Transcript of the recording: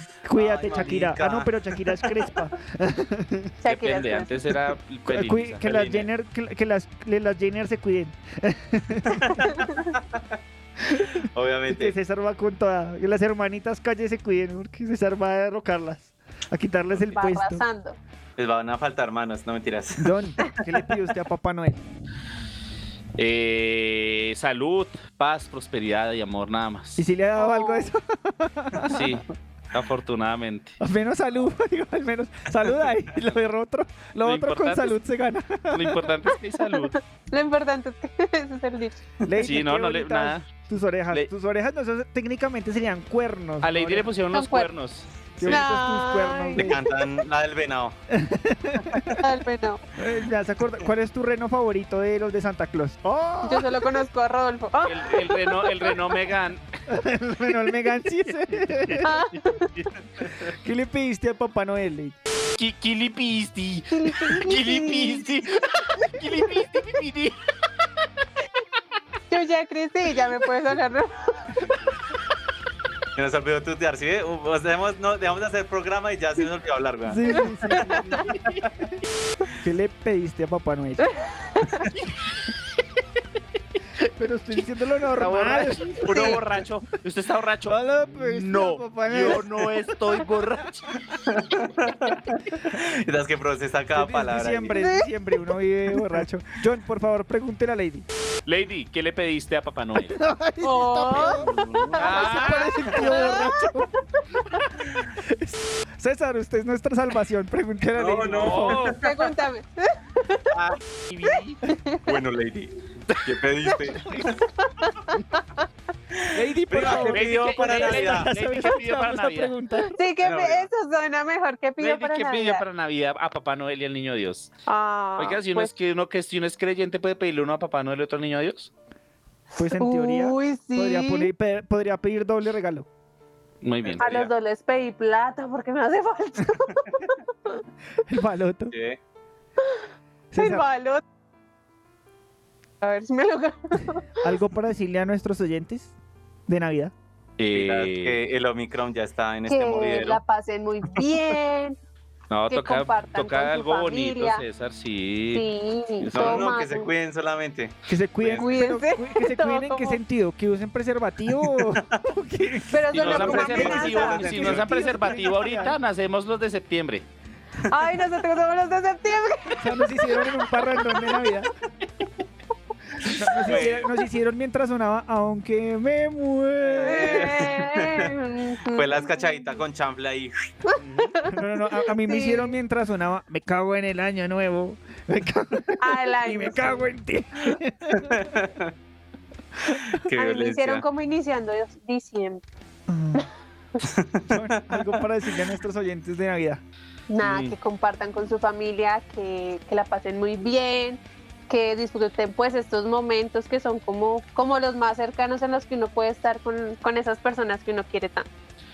Cuídate, Ay, Shakira. marica. Ah, no, pero Shakira es crespa. Shakira, Depende, Shakira. antes era Cu- pelín, que, las Jenner, que, la- que las, que las Jenner se cuiden. Que Obviamente. César va con toda. Que las hermanitas calle se cuiden. Porque César va a derrocarlas. A quitarles el Va puesto. arrasando. Les van a faltar manos, no mentiras. Don, ¿qué le pide usted a Papá Noel? Eh, salud, paz, prosperidad y amor nada más. ¿Y si le ha dado Oh. algo de eso? Sí, afortunadamente. Al menos salud. digo, al menos salud ahí. y Lo de otro, lo Lo otro con importante salud se gana. Lo importante es que hay salud. Lo importante es que ese es el dicho. Lady, Sí, no, qué no le bonitas nada. Tus orejas. Le- Tus orejas no, son- técnicamente serían cuernos. A Lady ¿no? le pusieron Son los cuernos. Qué bonitos tus cuernos. Ay. Le güey. cantan la del venado. Al menos. Eh, me hace acordar, ¿Cuál es tu reno favorito de los de Santa Claus? ¡Oh! Yo solo conozco a Rodolfo. Ah, El, el Renault, el Renault Megan. El reno el Megan sí sé. ah, ¿Qué le pediste a Papá Noel? Ley? Ki- Kilipisti. Kilipisti. Kilipisti, pipiti. Yo ya crecí, ya me puedes hablar. ¿no? Se nos olvidó tutear, ¿sí? ve? Uh, pues, dejemos, no, dejamos de hacer programa y ya se nos olvidó hablar, weón. Sí, sí, sí, sí, sí. ¿Qué le pediste a Papá Noel? Pero estoy diciendo lo Está normal. borracho. Puro borracho. Usted está borracho. No le pediste a No, Papá Noel. yo no estoy borracho. Las que procesa cada Es palabra. diciembre, es diciembre, uno vive borracho. John, por favor, pregúntele a Lady. Lady, ¿qué le pediste a Papá Noel? Ay, sí, Oh. Ah, parece que yo borracho. César, usted es nuestra salvación. Pregúntele a No, Lady. no. por favor. Pregúntame. Bueno, Lady, ¿qué pediste? Lady, por Venga, favor. ¿qué pidió Lady, para ¿qué- Navidad? Lady, Sabe ¿qué que pidió para vamos a Navidad? preguntar. Sí, que Bueno, me- bueno. eso suena mejor. ¿Qué pidió Lady, para ¿qué pidió Navidad? para Navidad a Papá Noel y al Niño Dios? Ah, Oiga, si uno, pues- es que uno que si uno es creyente, ¿puede pedirle uno a Papá Noel y otro al Niño Dios? Pues en teoría Uy, sí. podría, poli- pe- podría pedir doble regalo. Muy bien. A los dos les pedí plata porque me hace falta El baloto. Sí, ve. el César, balón. A ver si me lo gano. ¿algo para decirle a nuestros oyentes de Navidad? Mira, Eh, que el Omicron ya está en este Que movidero. la pasen muy bien. No, Que toca, compartan toca con su algo bonito, familia. César, sí. Sí, No, toma, no, que se cuiden solamente. Que se cuiden. Cuídense. pero cu- que se cuiden en qué Todos. sentido, que usen preservativo. o- o que- Pero Si eso no no es usan una preservativo, amenaza. si no usan preservativo ahorita, nacemos los de septiembre. Ay, nosotros somos los de septiembre. O sea, nos hicieron en un parrandón de Navidad. No, Nos hicieron, nos hicieron mientras sonaba, aunque me muera. Fue las cachaditas con chanfla y No, no, no, a, a mí me Sí. hicieron mientras sonaba, me cago en el año nuevo. Me cago, Adelante. y me cago en ti. qué A mí me hicieron violencia. como iniciando diciembre. Ah. Bueno, algo para decirle a nuestros oyentes de Navidad. Nada, Mm. que compartan con su familia, que, que la pasen muy bien, que disfruten pues estos momentos que son como, como los más cercanos en los que uno puede estar con, con esas personas que uno quiere tanto.